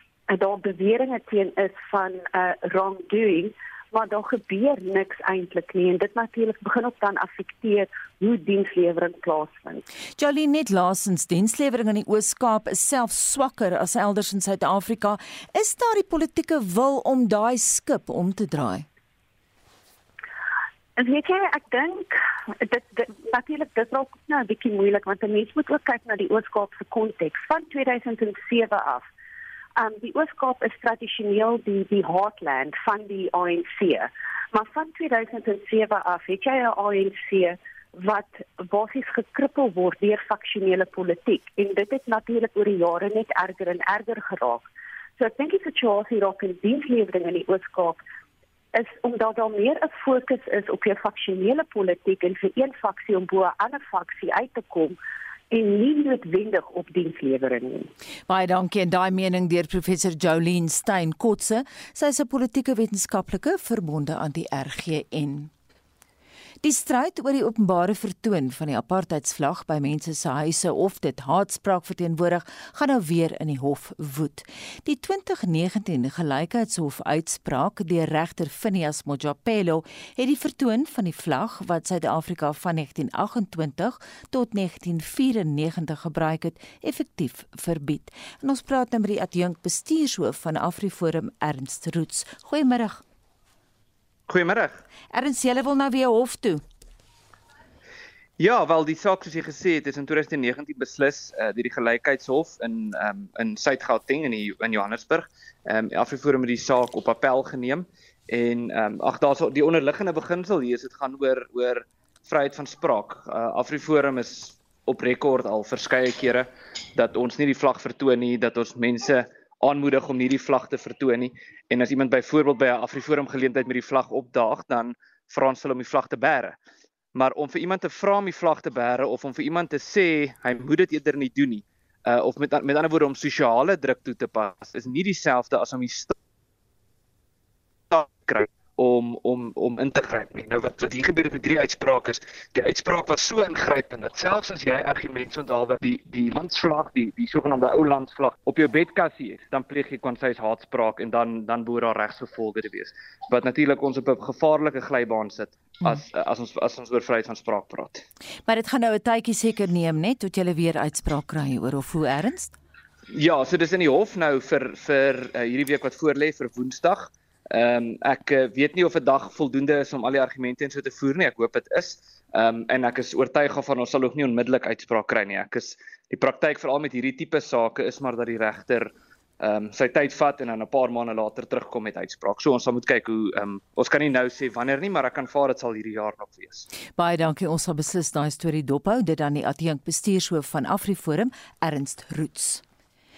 en daar beweringe teen is van uh, wrongdoing maar daar gebeur niks eintlik nie en dit natuurlik begin op dan affekteer hoe dienslewering plaasvind. Jolien net laasens dienslewering in die Oos-Kaap is self swakker as elders in Suid-Afrika. Is daar die politieke wil om daai skip om te draai? En weet jy, ek dink dit, dit natuurlik dit raak nou 'n bietjie moeilik want 'n mens moet ook kyk na die Oos-Kaap se konteks van 2007 af. Um die Oos-Kaap is tradisioneel die die heartland van die ANC. Maar van 2007 af het jy 'n ANC wat basies gekrippel word deur faksionele politiek en dit het natuurlik oor die jare net erger en erger geraak. So ek dink die situasie raak in dienslewering in die Oos-Kaap is omdat daar meer 'n fokus is op jou faksionele politiek en vir een faksie om bo 'n ander faksie uit te kom en nie noodwendig op dienslewering nie. Baie dankie en daai mening deur professor Jolien Stein Kotse. Sy is 'n politieke wetenskaplike verbonde aan die RGN. Die stryd oor die openbare vertoon van die apartheidsvlag by mense se huise of dit haatspraak verteenwoordig, gaan nou weer in die hof woed. Die 2019 Gelykheidshof uitspraak deur regter Phineas Mojapelo het die vertoon van die vlag wat Suid-Afrika van 1928 tot 1994 gebruik het, effektief verbied. En ons praat nou met die adjunk bestuurshoof van AfriForum Ernst Roots. Goeiemôre. Goeiemôre. Erns jy wil nou weer hof toe? Ja, wel die saak soos jy gesê het is in 2019 beslis uh, deur die Gelykheidshof in um, in Suid-Gauteng in die, in Johannesburg. Ehm um, Afriforum het die saak op appel geneem en ehm um, ag daar's die onderliggende beginsel hier is dit gaan oor oor vryheid van spraak. Uh, Afriforum is op rekord al verskeie kere dat ons nie die vlag vertoon nie, dat ons mense aanmoedig om nie die vlag te vertoon nie. En as iemand byvoorbeeld by 'n Afriforum geleentheid met die vlag opdaag, dan vra ons hulle om die vlag te bære. Maar om vir iemand te vra om die vlag te bære of om vir iemand te sê hy moet dit eerder nie doen nie, uh of met met ander woorde om sosiale druk toe te pas is nie dieselfde as om die kry om om om in te gryp nie. Nou wat wat hier gebeur met drie uitsprake is, die uitspraak was so ingrypend dat selfs as jy argumente onthou dat die die landsvlag, die die sogenaamde ou landsvlag op jou bedkassie is, dan pleeg jy kwansy's haatspraak en dan dan behoort daar regsgevolge te wees. Wat natuurlik ons op 'n gevaarlike glybaan sit as as ons as ons oor vryheid van spraak praat. Maar dit gaan nou 'n tydjie seker neem net tot jy weer uitspraak kry oor of hoe erns. Ja, so dis in die hof nou vir vir uh, hierdie week wat voorlê vir Woensdag. Ehm um, ek uh, weet nie of 'n dag voldoende is om al die argumente en so te voer nie. Ek hoop dit is. Ehm um, en ek is oortuig van ons sal ook nie onmiddellik uitspraak kry nie. Ek is die praktyk veral met hierdie tipe sake is maar dat die regter ehm um, sy tyd vat en dan 'n paar maande later terugkom met uitspraak. So ons sal moet kyk hoe ehm um, ons kan nie nou sê wanneer nie, maar ek kan vaar dit sal hierdie jaar nog wees. Baie dankie. Ons sal beslis daai storie dophou. Dit dan die adjunk bestuurshoof van AfriForum, Ernst Roots.